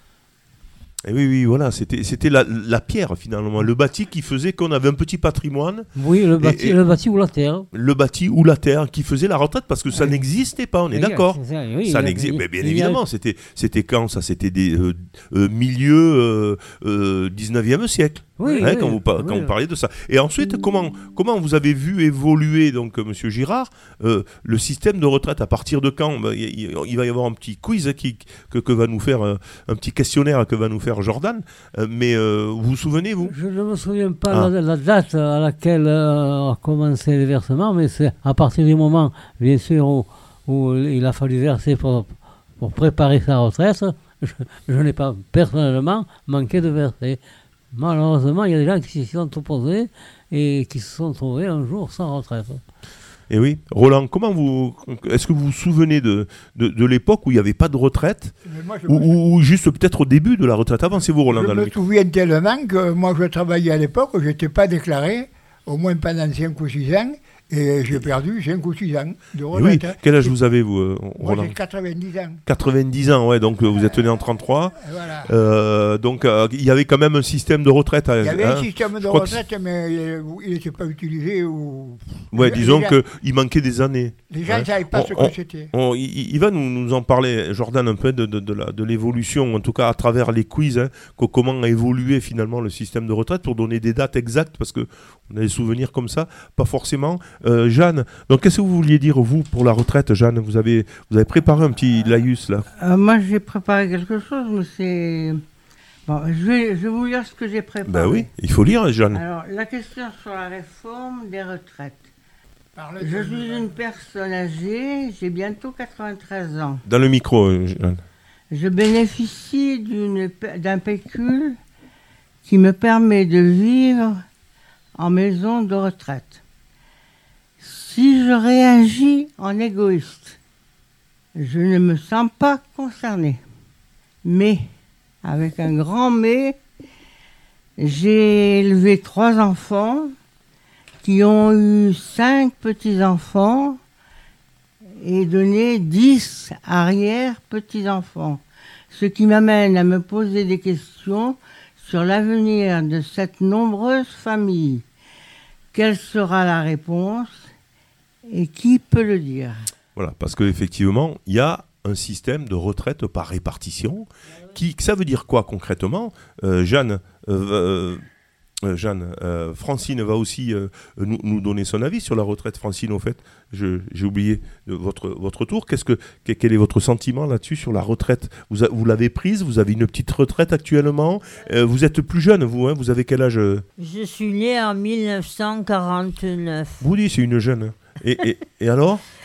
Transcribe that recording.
Et oui, oui, voilà, c'était c'était la, la pierre finalement, le bâti qui faisait qu'on avait un petit patrimoine, Oui, le bâti, et- le bâti ou la terre. le bâti ou la terre qui faisait la retraite parce que ça Oui. n'existait pas, on est d'accord. ça, oui, ça mais bien a- évidemment, c'était c'était quand ça C'était des euh, euh, milieux euh, euh, 19e siècle, Oui, hein, quand, vous, quand vous de ça. Et ensuite, comment, comment vous avez vu évoluer, donc, euh, Monsieur Girard, euh, le système de retraite? À partir de quand? Ben, il, va y avoir un petit quiz qui, que, que va nous faire, euh, un petit questionnaire que va nous faire Jordan. Euh, mais euh, vous vous souvenez, vous? Je ne me souviens pas Ah. la, la date à laquelle euh, a commencé le versement, mais c'est à partir du moment, bien sûr, où, où il a fallu verser pour, pour préparer sa retraite. Je, je n'ai pas personnellement manqué de verser. Malheureusement, il y a des gens qui s'y sont opposés et qui se sont trouvés un jour sans retraite. Et Eh oui, Roland, comment vous, est-ce que vous vous souvenez de, de, de l'époque où il n'y avait pas de retraite moi, ou, me- ou- ou juste peut-être au début de la retraite Avancez-vous, Roland, Je dans le me souviens tellement que moi je travaillais à l'époque, je n'étais pas déclaré, au moins pendant 5 ou 6 ans, et j'ai perdu 5 ou 6 ans de Et oui, retraite. hein. quel âge vous avez, vous, euh, Roland j'ai 90 ans. 90 ans, ouais, donc euh, vous êtes né en 33. Et Voilà. Euh, donc euh, il y avait quand même un système de retraite. Il y avait hein. un système de retraite, mais il n'était pas utilisé. Ou... Ouais, disons qu'il manquait des années. Les gens ne Ouais. savaient pas On- ce que c'était. Il, va nous, nous en parler, Jordan, un peu de, l'évolution, en tout cas à travers les quiz, hein, co- comment a évolué finalement le système de retraite pour donner des dates exactes, parce que on a des souvenirs comme ça, pas forcément. Euh, Jeanne, donc qu'est-ce que vous vouliez dire, vous, pour la retraite, Jeanne? Vous avez, vous avez préparé un petit laïus, là Euh, moi, j'ai préparé quelque chose, mais c'est. Bon, je vais, je vais vous lire ce que j'ai préparé. Ben oui, il faut lire, Jeanne. Alors, la question sur la réforme des retraites. Parlez Je suis une personne âgée, j'ai bientôt 93 ans. Dans le micro, euh, Jeanne. Je bénéficie d'un pécule qui me permet de vivre en maison de retraite. Si je réagis en égoïste, je ne me sens pas concerné. Mais, avec un grand mais, j'ai élevé trois enfants qui ont eu cinq petits-enfants et donné dix arrière-petits-enfants. Ce qui m'amène à me poser des questions sur l'avenir de cette nombreuse famille. Quelle sera la réponse et qui peut le dire? Voilà, parce qu'effectivement, il y a un système de retraite par répartition. Qui, ça veut dire quoi concrètement? Euh, Jeanne, euh, euh, Jeanne euh, Francine va aussi euh, nous, nous donner son avis sur la retraite. Francine, au fait, j'ai oublié votre, votre tour. Qu'est-ce que, que- quel est votre sentiment là-dessus sur la retraite? Vous, vous l'avez prise? Vous avez une petite retraite actuellement? Vous êtes plus jeune, vous hein? Vous avez quel âge Je suis né en 1949. Vous dites, c'est une jeune. Et, et- et alors?